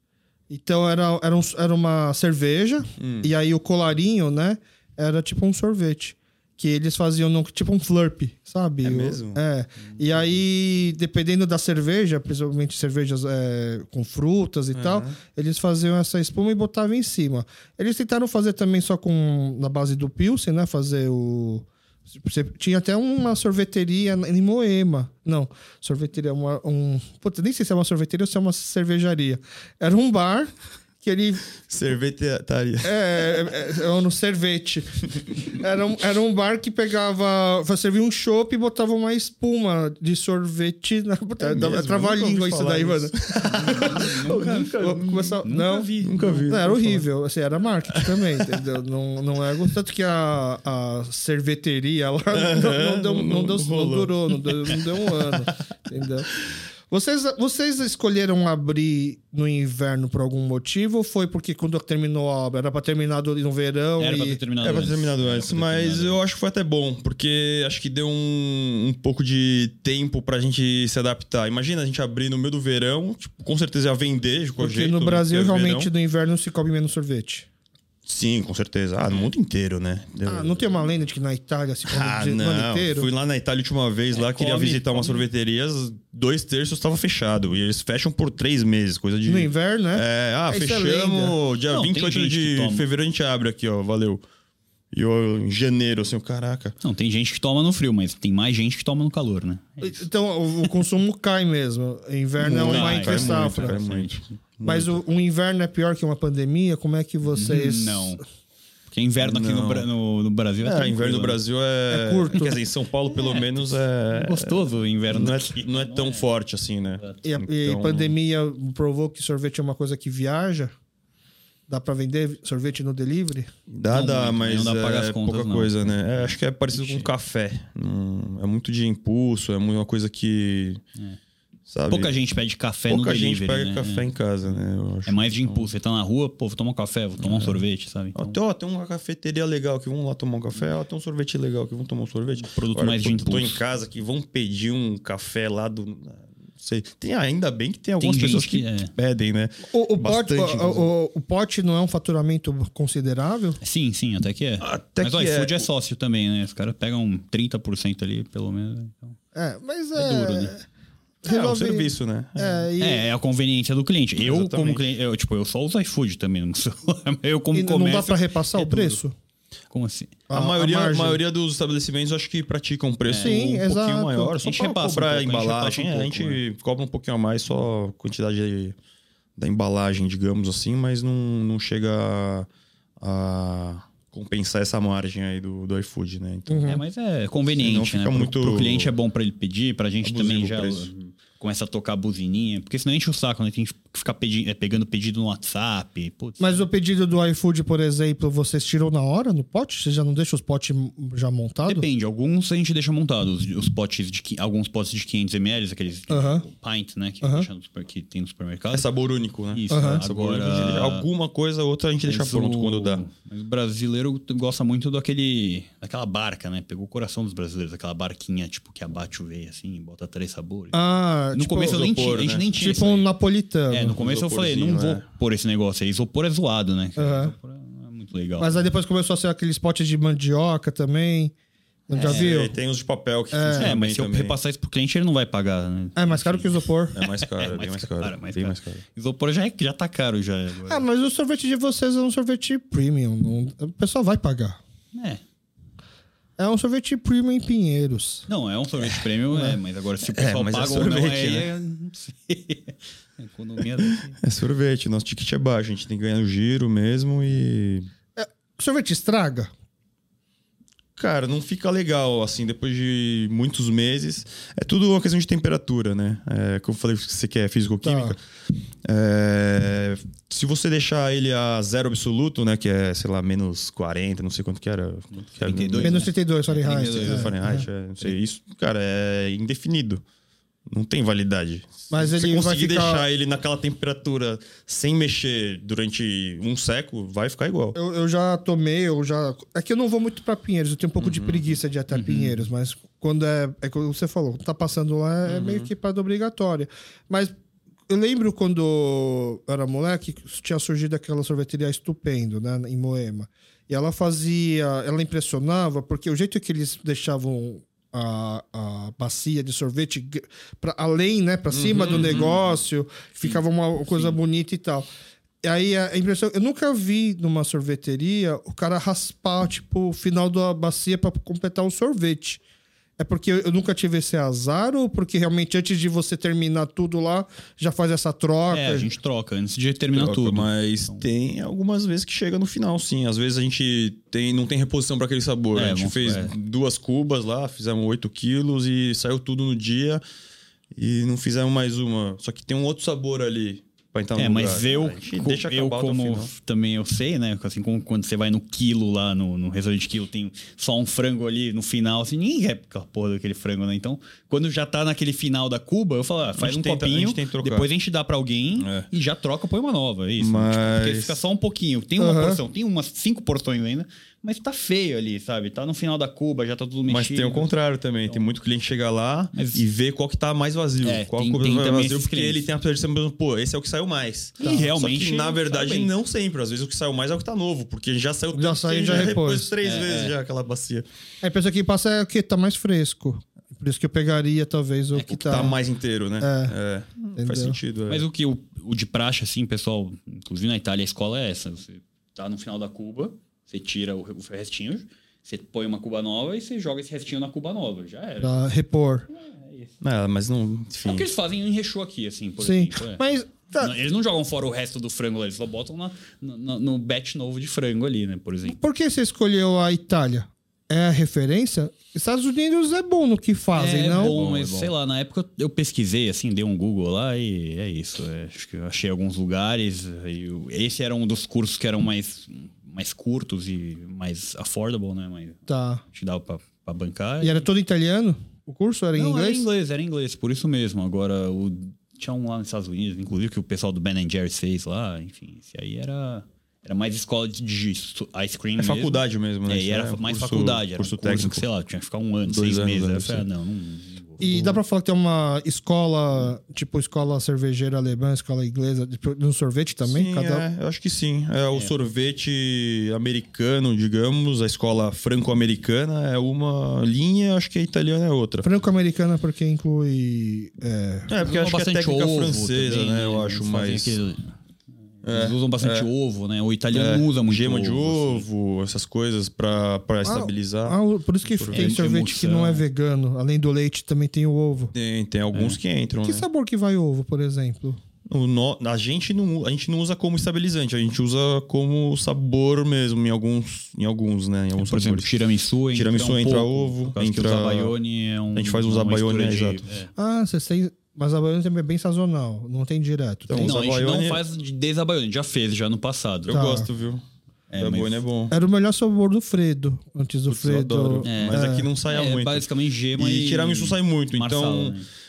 Então era, era, um- era uma cerveja, Hum. e aí o colarinho, né? Era tipo um sorvete. Que eles faziam num- tipo um flurp, sabe? É O- mesmo? Hum. É. E aí, dependendo da cerveja, principalmente cervejas é, com frutas e tal, eles faziam essa espuma e botavam em cima. Eles tentaram fazer também só com na base do Pilsen, né? Fazer o. você- Tinha até uma sorveteria em Moema. Não, sorveteria, uma, um. Puta, nem sei se é uma sorveteria ou se é uma cervejaria. Era um bar que ele Cervetaria. é, é, é, ou no sorvete. Era um, era um bar que pegava. Servia um chopp e botava uma espuma de sorvete. Na, puta, mesmo? é trava-língua Eu nunca ouvi isso falar daí, mano. Nunca, nunca, Vou começar- não, vi. nunca vi. Não, era horrível. Assim, era marketing também, entendeu? Não, não é Tanto que a, a cerveteria lá não, não deu, não, Não deu- não rolou. durou, não deu, não deu um ano, entendeu? Vocês, vocês escolheram abrir no inverno por algum motivo ou foi porque quando terminou a obra? Era pra terminar do- no verão Era pra e... ter terminado Era é pra ter terminado Era antes, É pra ter mas terminado eu acho que foi até bom, porque acho que deu um, um pouco de tempo pra gente se adaptar. Imagina a gente abrir no meio do verão, tipo, com certeza ia vender de qualquer Porque jeito. no Brasil, porque é realmente, verão. no inverno se come menos sorvete. Sim, com certeza. Ah, no mundo inteiro, né? Deu- É. Ah, não tem uma lenda de que na Itália se come Ah, de- no ano não. inteiro? É, Fui lá na Itália a última vez, lá queria come, visitar umas sorveterias, dois terços estava fechado. E eles fecham por três meses, coisa de. No inverno, né? É, ah, Isso é fechamos. dia Não, tem 28 gente que de toma. fevereiro a gente abre aqui, ó. Valeu. E eu, em janeiro, assim, eu, caraca. Não, tem gente que toma no frio, mas tem mais gente que toma no calor, né? É isso. Então, o, o consumo cai mesmo. Inverno é Muito, uma cai, entre cai muito, safra. é cai muito. Mas o, um inverno é pior que uma pandemia? Como é que vocês. Não. Porque inverno aqui no, Não. Bra- no- no Brasil é, É, tranquilo, inverno no né? Brasil é. É curto. Quer dizer, em São Paulo, pelo menos, é. Gostoso o inverno Não é, daqui. não é tão forte assim, né? E a e a Então- pandemia provou que sorvete é uma coisa que viaja? Dá pra vender sorvete no delivery? Dá, Não dá, né? muito, mas não dá pra pagar é as contas, pouca não. coisa, né? É, acho que é parecido com Ixi. café. Hum, é muito de impulso, é muito uma coisa que. Sabe? É. Pouca gente pede café Pouca no gente pega delivery, né? café É. em casa, né? Eu acho. É mais de impulso. Você tá na rua, pô, vou tomar um café, vou É. tomar um sorvete, sabe? Ó, Então, tem, ó, tem uma cafeteria legal que vão lá tomar um café. Ó, tem um sorvete legal que vão tomar um sorvete. produto Agora, mais de pô, tô em impulso. casa que vão pedir um café lá do. Não sei. Tem, ah, ainda bem que tem algumas gente pessoas que, que- é. pedem, né? O, o pote, Bastante, o, o- o pote não é um faturamento considerável? Sim, sim, até que é. Até mas que o iFood é. é sócio também, né? Os caras pegam 30% ali, pelo menos. então. É, mas é. duro, né? É um resolve- serviço, né? É, e, É, é a conveniência do cliente. Eu, como Exatamente. cliente, eu, tipo, eu só uso iFood também, não sou. Eu, como e não um comércio. dá pra repassar é o duro. preço? Como assim? A, a maioria, a margem. maioria dos estabelecimentos acho que praticam um preço Sim, um exato. pouquinho maior. Só A gente para repassa um cobrar a pouco, a gente embalagem. repassa um é, A pouco, gente, cobra um pouquinho a mais, só a quantidade de- da embalagem, digamos assim, mas não, não chega a, a compensar essa margem aí do, do iFood, né? Então, Uhum. É, mas é Senão conveniente, fica né? Pro, muito pro cliente é bom pra ele pedir, pra gente abusivo também o já preço. começa a tocar a buzininha. Porque senão enche o saco, né? Tem que ficar pedi- é, pegando pedido no WhatsApp. Putz. Mas o pedido do iFood, por exemplo, vocês tiram na hora no pote? Vocês já não deixam os potes já montados? Depende, alguns a gente deixa montados. Os, os potes de qui- alguns potes de 500 ml, aqueles Aham. o pint, né, que, Aham. deixa no super- que tem no supermercado. é sabor único, né? Isso, Aham. É sabor único. agora- Alguma coisa ou outra a gente deixa Mas pronto o- quando dá. Mas o brasileiro gosta muito daquele, daquela barca, né? Pegou o coração dos brasileiros, aquela barquinha tipo que abate o veio assim, bota três sabores. Ah, no tipo, começo eu nem tinha, isopor, a gente né? nem tinha. tipo isso um aí. napolitano. É, no começo eu falei, não vou isoporzinho, né?" pôr esse negócio aí. Isopor é zoado, né? Aham. Isopor não é muito legal. Então. Mas aí depois começou a ser aqueles potes de mandioca também. Não já É, e viu? tem os de papel que é, funcionam bem mas se eu também. repassar isso pro cliente, ele não vai pagar, né? É mais caro que o isopor. É mais caro, é mais bem mais caro, caro. mais bem caro. mais caro. Isopor já, é, já tá caro já. Ah, mas o sorvete de vocês é um sorvete premium. não- O pessoal vai pagar. É. É um sorvete premium em Pinheiros. Não, é um sorvete prêmio, é, mas agora se o pessoal mas é paga ou não, sorvete, aí né? é, não sei. A economia daqui. É sorvete, nosso ticket é baixo, a gente tem que ganhar no giro mesmo e. O sorvete estraga? Cara, não fica legal, assim, depois de muitos meses. É tudo uma questão de temperatura, né? É, como eu falei que você quer físico-química. Tá. É, se você deixar ele a zero absoluto, né? Que é, sei lá, menos 40, não sei quanto que era. Quanto que era 32, Menos né? 32 Fahrenheit. 32 é, 32 Fahrenheit, é, não sei. Isso, cara, é indefinido. Não tem validade. Mas Se ele você vai conseguir ficar- deixar ele naquela temperatura sem mexer durante um século, vai ficar igual. Eu, eu já tomei, eu já. É que eu não vou muito pra Pinheiros, eu tenho um pouco de preguiça de ir até Pinheiros, mas quando é. É como você falou, tá passando lá, é meio que parada obrigatória. Mas eu lembro quando eu era moleque, tinha surgido aquela sorveteria estupendo, né, em Moema. E ela fazia. Ela impressionava, porque o jeito que eles deixavam. A, a bacia de sorvete gr- pra, além, né? Pra cima Uhum, do negócio, ficava uma coisa bonita e tal. E aí a impressão. Eu nunca vi numa sorveteria o cara raspar, tipo, o final da bacia pra completar um sorvete. É porque eu eu nunca tive esse azar ou porque realmente antes de você terminar tudo lá, já faz essa troca? É, a gente troca antes de terminar Troca, tudo. Então- Mas tem algumas vezes que chega no final, sim. Às vezes a gente tem, não tem reposição para aquele sabor. É, a gente vamos- fez é. duas cubas lá, fizemos 8 quilos e saiu tudo no dia. E não fizemos mais uma. Só que tem um outro sabor ali pra entrar no É, mas lugar. eu, então, A gente co- deixa eu acabar até o como final. também eu sei, né? Assim, como quando você vai no quilo lá, no, no restaurante quilo, tem só um frango ali no final, assim, ninguém quer aquela porra daquele frango, né? Então, quando já tá naquele final da Cuba, eu falo, ah, faz gente um tenta- a copinho, gente tenta trocar. depois a gente dá pra alguém É. e já troca, põe uma nova, é isso. Mas- Tipo, porque fica só um pouquinho, tem uma Aham. porção, tem umas cinco porções ainda, mas tá feio ali, sabe? Tá no final da Cuba, já tá tudo mexido. Mas tem o contrário também. Tem muito cliente que chega lá né? Então, Mas- e vê qual que tá mais vazio. É, qual tem- cuba tem tá mais também vazio, esses porque clientes. ele tem a percepção, pô, esse é o que saiu mais. E realmente Só que, na sai verdade, bem. não sempre. Às vezes o que saiu mais é o que tá novo, porque já saiu Já tanto saiu, que já repôs. três É, vezes já aquela bacia. A impressão que passa é o que tá mais fresco. Por isso que eu pegaria É, talvez o que, O que tá. tá, mais inteiro, né? É. Entendeu? faz sentido. é. Mas o que o, o de praxe, assim, pessoal, inclusive na Itália, a escola é essa. Você tá no final da Cuba, Você tira o, o restinho, você põe uma cuba nova e você joga esse restinho na cuba nova. Já era. Pra repor. É, isso. Ah, mas não. É o Enfim. que eles fazem em rechô aqui, assim, por Sim. exemplo. é. Mas. tá, Não, Eles não jogam fora o resto do frango lá, eles só botam na- no, no, no batch novo de frango ali, né? Por exemplo. Por que você escolheu a Itália? É a referência? Estados Unidos é bom no que fazem, é não? bom, Bom, é mas bom. sei lá, na época eu- eu pesquisei, assim, dei um Google lá e é isso. é, acho que eu achei alguns lugares. E eu- esse era um dos cursos que eram mais, mais curtos e mais affordable, né? Mas Tá. te dava pra, pra bancar. E era todo italiano? O curso era em Não, inglês? Era inglês, era inglês, por isso mesmo. Agora, o- tinha um lá nos Estados Unidos, inclusive, que o pessoal do Ben Jerry's fez lá, enfim, esse aí era, era mais escola de de su- ice cream. É faculdade mesmo, né? né? É, e Isso era é mais curso- faculdade, era curso um curso técnico. que, sei lá, tinha que ficar um ano, Dois seis anos, meses. Aí né? eu falei, ah, Sim. não, não- não vou. E dá pra falar que tem uma escola, tipo escola cervejeira alemã, escola inglesa, de pro- de um sorvete também? Sim, cada... é, eu acho que sim. É, o sorvete americano, digamos, a escola franco-americana é uma linha, acho que a italiana é outra. Franco-americana, porque inclui. é, É, porque Usam acho que é bastante técnica ovo francesa, também, né? Eu Eles acho fazem mais. aquele- Eles usam bastante ovo, né? O italiano É, não usa muito gema de ovo. assim. ovo, essas coisas pra, pra estabilizar. ah, por isso que tem Sorvete, sorvete que não é emulsão. vegano. Além do leite, também tem o ovo. Tem, tem alguns que entram, Que né? sabor que vai ovo, por exemplo? O no- a, gente não, a gente não usa como estabilizante, a gente usa como sabor mesmo, em alguns, em alguns né? Em alguns Por exemplo, sabores. tiramisu entra Tiramisu um entra pouco, ovo, por causa que entra- o zabaione é um... A gente faz um uma zabaione, mistura exato. de- é. Ah, você tem. Mas a banana também é bem sazonal, não tem direto. Então, Tem- usa não, a gente Zabaione- não faz de- desde a Baione, já fez já no passado. Eu Tá. gosto, viu? É, É, mas- é bom. Era o melhor sabor do Fredo, antes do Putz, eu Fredo. adoro. Mas aqui não saia É, muito. basicamente gema E tiramisu sai muito, marsala, então né?